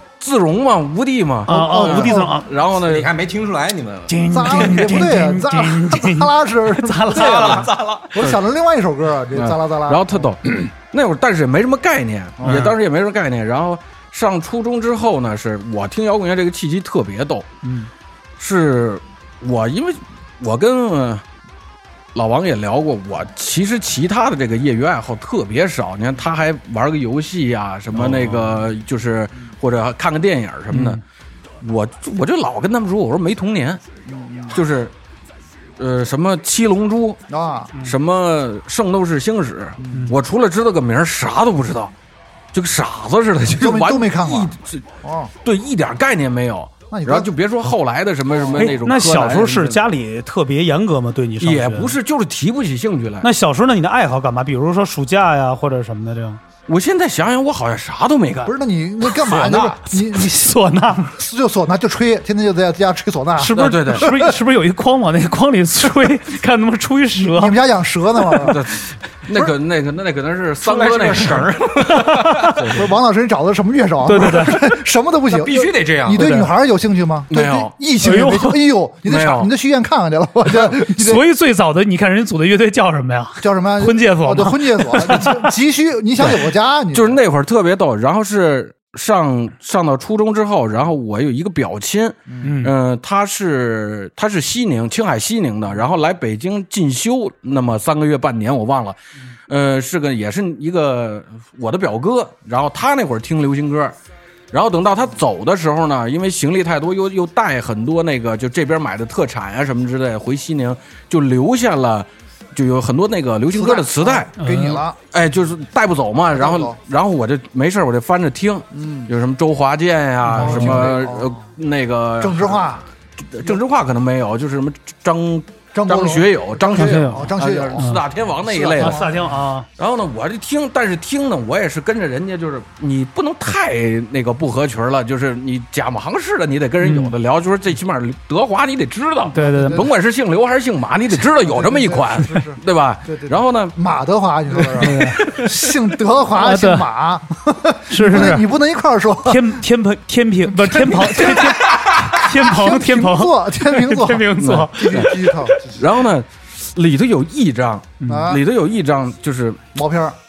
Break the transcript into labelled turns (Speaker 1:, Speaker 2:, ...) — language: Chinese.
Speaker 1: 自容嘛，无地嘛。
Speaker 2: 啊啊，
Speaker 3: 哦
Speaker 2: 无地自容啊。
Speaker 1: 然后呢，
Speaker 4: 你还没听出来你们？
Speaker 3: 扎 了，你这不对啊，扎了扎拉是啊
Speaker 2: 咋了咋了咋了？
Speaker 3: 我想着另外一首歌啊，这
Speaker 1: 嗯
Speaker 3: 扎拉扎拉。
Speaker 1: 然后特逗，那会儿但是也没什么概念，
Speaker 2: 嗯
Speaker 1: 也当时也没什么概念。然后上初中之后呢，是我听摇滚乐这个契机特别逗，
Speaker 2: 嗯
Speaker 1: 是我因为我跟呃老王也聊过，我其实其他的这个业余爱好特别少。你看他还玩个游戏呀、什么那个就是或者看个电影什么的，我我就老跟他们说，我说没童年，就是呃什么七龙珠，
Speaker 3: 啊，
Speaker 1: 什么《圣斗士星矢》我除了知道个名儿，啥都不知道，就跟傻子似的， 就
Speaker 3: 都没
Speaker 1: 完
Speaker 3: 都没看过
Speaker 1: 一
Speaker 3: 哦，
Speaker 1: 对一点概念没有。
Speaker 3: 那你
Speaker 1: 然后就别说后来的什么什么
Speaker 2: 哎
Speaker 1: 种，柯南
Speaker 2: 那小时候是
Speaker 1: 什么
Speaker 2: 家里特别严格吗？对你
Speaker 1: 的
Speaker 2: 上学
Speaker 1: 也不。是，就是提不起兴趣来。
Speaker 2: 那小时候呢？你的爱好干嘛？比如说暑假呀，或者什么的这种。
Speaker 1: 我现在想想，我好像啥都没干
Speaker 3: 不。是，那你你干嘛
Speaker 2: 唢呐
Speaker 3: 呢？就是你你
Speaker 2: 唢呐
Speaker 3: 就唢呐就吹，天天就在家吹唢呐。
Speaker 2: 是不是？
Speaker 1: 对对对
Speaker 2: 是不是？是不是有一筐往那个筐里吹，看他妈出啊一蛇
Speaker 3: 你？们家养蛇呢吗？
Speaker 1: 对那个那个那那可能是三哥
Speaker 4: 出来
Speaker 1: 那
Speaker 4: 是个
Speaker 1: 事儿，
Speaker 3: 不是王老师，你找的什么乐手？啊
Speaker 2: 对对对，
Speaker 3: 什么都不行，
Speaker 4: 必须得这样
Speaker 3: 你对女孩有兴趣吗？
Speaker 1: 没
Speaker 3: 对
Speaker 1: 有
Speaker 3: 对异性也没兴趣。哎呦，你得
Speaker 1: 没有
Speaker 3: 上你得去医院看看去 了。我这你得
Speaker 2: 所以最早的你看人家组的乐队叫什么呀？
Speaker 3: 叫什么呀？
Speaker 2: 婚介所
Speaker 3: 哦对，
Speaker 2: 吗
Speaker 3: 婚介所， 你急需你想有个家，你
Speaker 1: 就是那会儿特别逗。然后是上上到初中之后，然后我有一个表亲，
Speaker 2: 嗯
Speaker 1: 嗯、他是他是西宁，青海西宁的，然后来北京进修，那么三个月半年我忘了，
Speaker 3: 嗯
Speaker 1: 呃，是个也是一个我的表哥，然后他那会儿听流行歌。然后等到他走的时候呢，因为行李太多，又又带很多那个就这边买的特产啊什么之类的，回西宁就留下了，就有很多那个流行歌的磁带，
Speaker 3: 啊给你了，
Speaker 1: 哎，就是带不走嘛，然
Speaker 3: 带不
Speaker 1: 后
Speaker 3: 走
Speaker 1: 然后我就没事儿我就翻着听，
Speaker 3: 嗯，
Speaker 1: 有什么周华健呀、
Speaker 3: 哦
Speaker 1: 啊什么
Speaker 3: 哦
Speaker 1: 呃那个
Speaker 3: 郑智化、
Speaker 1: 郑智化可能没有，就是什么张
Speaker 3: 张国
Speaker 1: 张
Speaker 3: 荣
Speaker 1: 学友、张
Speaker 2: 张学
Speaker 1: 学
Speaker 2: 友
Speaker 3: 哦张学友
Speaker 1: 啊就是四大天王那一类
Speaker 3: 对
Speaker 2: 啊，
Speaker 3: 了
Speaker 1: 的。
Speaker 2: 萨汀啊，
Speaker 1: 然后呢，我这听，但是听呢，我也是跟着人家，就是你不能太那个不合群了，就是你假模行式的，你得跟人有的聊，就是最起码德华你得知道，
Speaker 2: 对对对，
Speaker 1: 甭管是姓刘还是姓马，你得知道有这么一款，
Speaker 3: 是是是
Speaker 1: 对吧
Speaker 3: 对对对？
Speaker 1: 然后呢，
Speaker 3: 马德华，你说是？姓德华，
Speaker 2: 啊对
Speaker 3: 姓马，
Speaker 2: 是哦是
Speaker 3: 不能
Speaker 2: 是
Speaker 3: 你。不能一块儿说。
Speaker 2: 天天蓬天平不是天蓬天天天 蓬天
Speaker 3: 秤
Speaker 2: 蓬
Speaker 3: 座，天秤 座，
Speaker 2: 天秤座，
Speaker 3: 继续继续看继续
Speaker 1: 然后呢，里头有一张，
Speaker 3: 啊，
Speaker 1: 里头有一张就是
Speaker 3: 毛片儿，